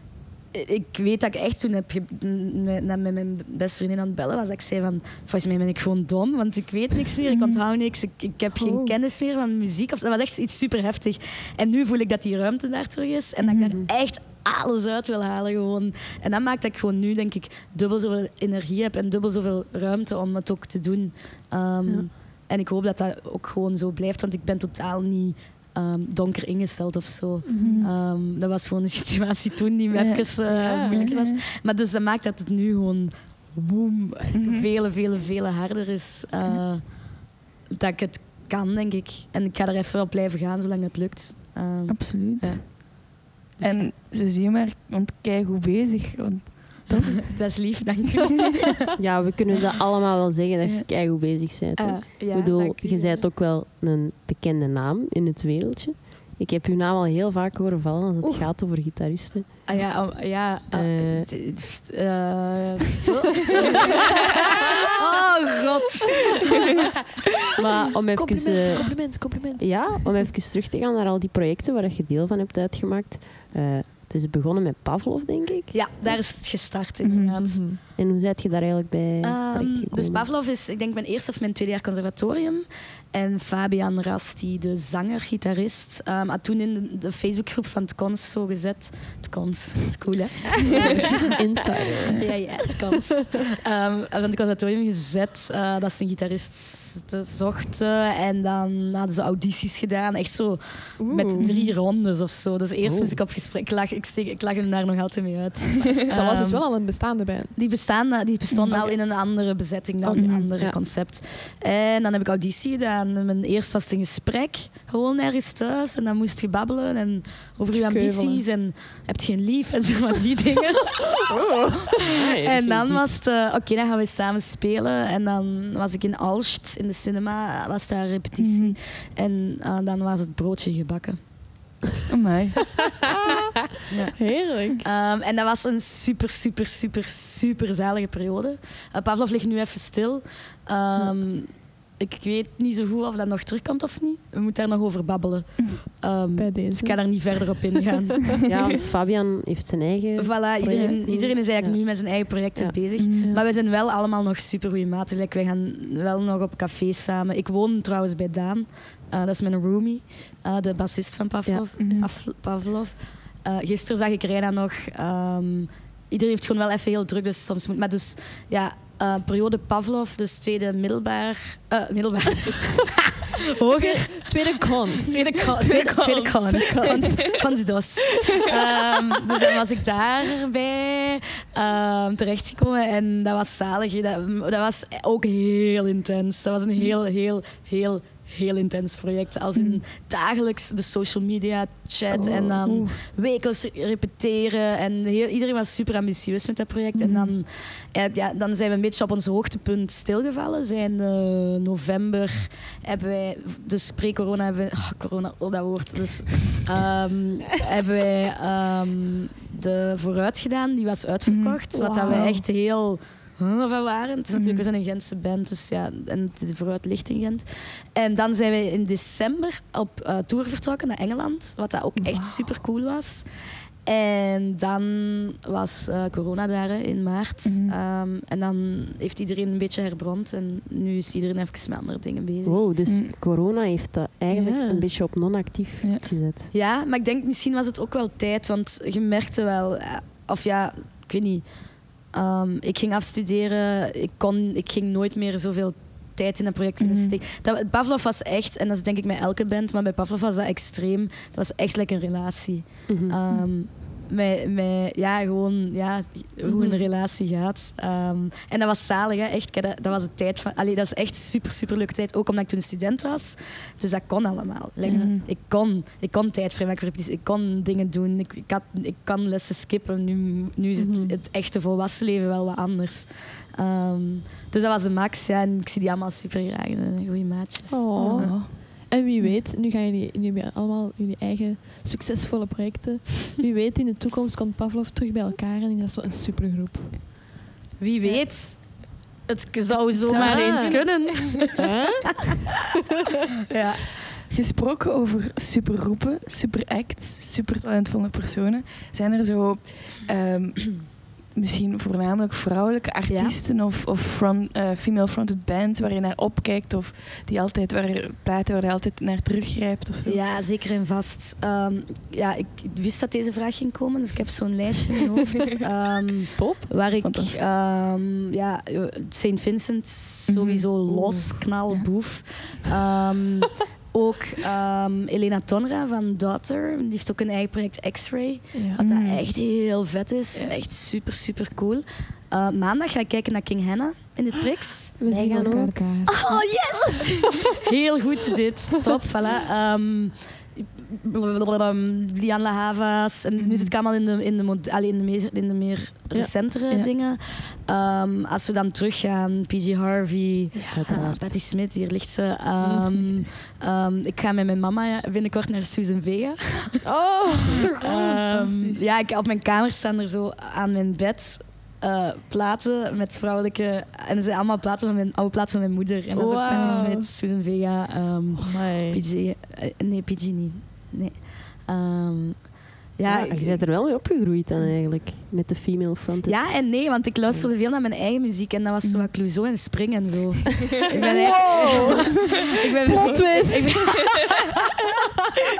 ik weet dat ik echt toen heb met, met mijn beste vriendin aan het bellen was. Dat ik zei van, volgens mij ben ik gewoon dom, want ik weet niks meer, ik Mhm. onthoud niks, ik, ik heb geen Oh. kennis meer van muziek. Of, dat was echt iets super heftig. En nu voel ik dat die ruimte daar terug is en dat ik Mhm. daar echt alles uit wil halen gewoon. En dat maakt dat ik gewoon nu, denk ik, dubbel zoveel energie heb en dubbel zoveel ruimte om het ook te doen. Ehm, Ja. En ik hoop dat dat ook gewoon zo blijft, want ik ben totaal niet ehm, donker ingesteld of zo. Mhm. Ehm, dat was gewoon een situatie toen die me Ja. even moeilijker was. Maar dus dat maakt dat het nu gewoon boom, Mhm. vele, vele, vele harder is. eh, dat ik het kan, denk ik. En ik ga er even op blijven gaan zolang het lukt. Ehm, Absoluut. Ja. dus En ze zien maar, want kijk hoe bezig. Want dat is lief, dank u. Ja, we kunnen dat allemaal wel zeggen dat je keigoed bezig bent. Ah, ja, ik bedoel, je bent ook wel een bekende naam in het wereldje. Ik heb uw naam al heel vaak horen vallen als het Oeh. gaat over gitaristen. Ah, ja, oh, ja. eh, oh, god. Maar om even, Compliment, eh, compliment, compliment. ja, om even terug te gaan naar al die projecten waar je deel van hebt uitgemaakt. Het is begonnen met Pavlov, denk ik. Ja, daar is het gestart Mhm. inderdaad. Mhm. En hoe zijt je daar eigenlijk bij Ehm, dus Pavlov is, ik denk, mijn eerste of mijn tweede jaar conservatorium. En Fabian Rasti, de zanger, gitarist, ehm, had toen in de, de Facebookgroep van het Cons zo gezet. Het Cons, dat is cool hè? She's een insider. ja, ja, het Cons. Ehm, van het conservatorium gezet eh, dat ze een gitarist zochten. En dan hadden ze audities gedaan, echt zo met drie rondes of zo. Dus eerst Oh. moest ik op gesprek, ik lag, ik, steek, ik lag hem daar nog altijd mee uit. Dat was dus Ehm, wel al een bestaande band. die, bestaan, eh, die bestonden Oké. al in een andere bezetting dan Oké. een ander Ja. concept. En dan heb ik auditie gedaan. Mijn eerst was het een gesprek, gewoon ergens thuis. En dan moest je babbelen en over je ambities. En heb je geen lief en zo van die dingen. en dan was het, eh, oké, dan gaan we samen spelen. En dan was ik in Alst, in de cinema, was daar repetitie. Mhm. En eh, dan was het broodje gebakken. Amai. Heerlijk. Ehm, en dat was een super, super, super, super zalige periode. Uh, Pavlov ligt nu even stil. Ehm, ik weet niet zo goed of dat nog terugkomt of niet. We moeten daar nog over babbelen. Ehm, Bij dus ik ga daar niet verder op ingaan. Ja, want Fabian heeft zijn eigen... voilà, iedereen, iedereen is eigenlijk Ja. nu met zijn eigen projecten Ja. bezig. Mhm. Maar we zijn wel allemaal nog super goede maten. Like, wij gaan wel nog op café samen. Ik woon trouwens bij Daan. Uh, dat is mijn roomie, uh, de bassist van Pavlov. Mhm. Pavlov. Uh, gisteren zag ik Reina nog. ehm, iedereen heeft gewoon wel even heel druk, dus soms moet. Maar dus ja, uh, periode Pavlov, dus tweede middelbaar. eh, middelbaar. Hoger. Tweede cons. Tweede con. Tweede. Cons dos. Ehm, dus dan was ik daarbij um, terechtgekomen en dat was zalig. Dat, dat was ook heel intens. Dat was een heel, heel, heel heel intens project. Als in dagelijks de social media chat Oh, en dan wekelijks repeteren. En heel, iedereen was super ambitieus met dat project. En dan, eh, ja, dan zijn we een beetje op ons hoogtepunt stilgevallen. Zijn eh, november hebben wij, dus pre-corona hebben we, oh, corona, oh dat woord. Dus ehm, hebben wij ehm, de vooruit gedaan, die was uitverkocht. Wat dat we echt heel van waren. Het is natuurlijk, Mhm. we zijn een Gentse band, dus ja, en de vooruit ligt in Gent. En dan zijn we in december op eh, tour vertrokken naar Engeland, wat dat ook echt super cool was. En dan was eh, corona daar hè, in maart. Mhm. Ehm, en dan heeft iedereen een beetje herbrand. En nu is iedereen even met andere dingen bezig. Wow, dus Mm. corona heeft dat eigenlijk Ja. een beetje op non-actief Ja. gezet. Ja, maar ik denk misschien was het ook wel tijd. Want je merkte wel... eh, Of ja, ik weet niet. Ehm, ik ging afstuderen. Ik, kon, ik ging nooit meer zoveel tijd in een project kunnen Mhm. steken. Dat, Pavlov was echt, en dat is denk ik met elke band, maar bij Pavlov was dat extreem. Dat was echt lekker een relatie. Mhm. Ehm, met, met, ja, gewoon ja, hoe een Mhm. relatie gaat. Ehm, en dat was zalig, hè? echt. Dat, dat was de tijd van... Allee, dat is echt super, super leuke tijd. Ook omdat ik toen student was. Dus dat kon allemaal. Like, Mhm. ik, kon, ik kon tijd vrijmaken voor. Ik kon dingen doen. Ik, ik, had, ik kan lessen skippen. Nu, nu is het, Mhm. het echte volwassen leven wel wat anders. Ehm, dus dat was de max. Ja, en ik zie die allemaal super graag. Goede maatjes. Oh. Oh. En wie weet, nu gaan jullie, jullie hebben allemaal jullie eigen succesvolle projecten. Wie weet, in de toekomst komt Pavlov terug bij elkaar en is dat zo'n supergroep. Wie weet... Het zou zomaar Zou- eens kunnen. ja. Gesproken over supergroepen, superacts, super talentvolle personen. Zijn er zo ehm, misschien voornamelijk vrouwelijke artiesten of, of front, eh, female-fronted bands waar je naar opkijkt of die altijd, waar, platen waar je altijd naar teruggrijpt of zo? Ja, zeker en vast. Ehm, ja, ik wist dat deze vraag ging komen, dus ik heb zo'n lijstje in mijn hoofd. Ehm, Top. waar ik ehm ja, St. Vincent sowieso Mhm. los, knal, boef. Ook ehm, Elena Tonra van Daughter, die heeft ook een eigen project X-Ray. Ja. Wat dat Mm. echt heel vet is. Ja. Echt super, super cool. Eh, maandag ga ik kijken naar King Hannah in de tricks. We Wij zien gaan elkaar ook. Oh, yes! Heel goed dit. Top, voilà. Ehm Lian La Havas. En nu zit ik allemaal in de, in de, allee, in de, meer, in de meer recentere Ja. dingen. Ehm, als we dan teruggaan, PG Harvey, Uiteraard. uh, Patti Smith, hier ligt ze. Ehm, ik ga met mijn mama binnenkort naar Susan Vega. Oh, zo goed. Ja, ik, op mijn kamer staan er zo aan mijn bed eh, platen met vrouwelijke... En dat zijn allemaal platen van mijn, oude platen van mijn moeder. En dat is ook. Patti Smith, Susan Vega, Amai. PG... eh, nee, PG niet. Nee. Ehm, Ja, Ja, ik- je bent er wel mee opgegroeid dan eigenlijk, met de female fronted. ja en nee, want ik luisterde veel naar mijn eigen muziek en dat was zo wat Clouseau en Spring en zo. ik ben Wow! ik ben, Plot twist! Ik ben-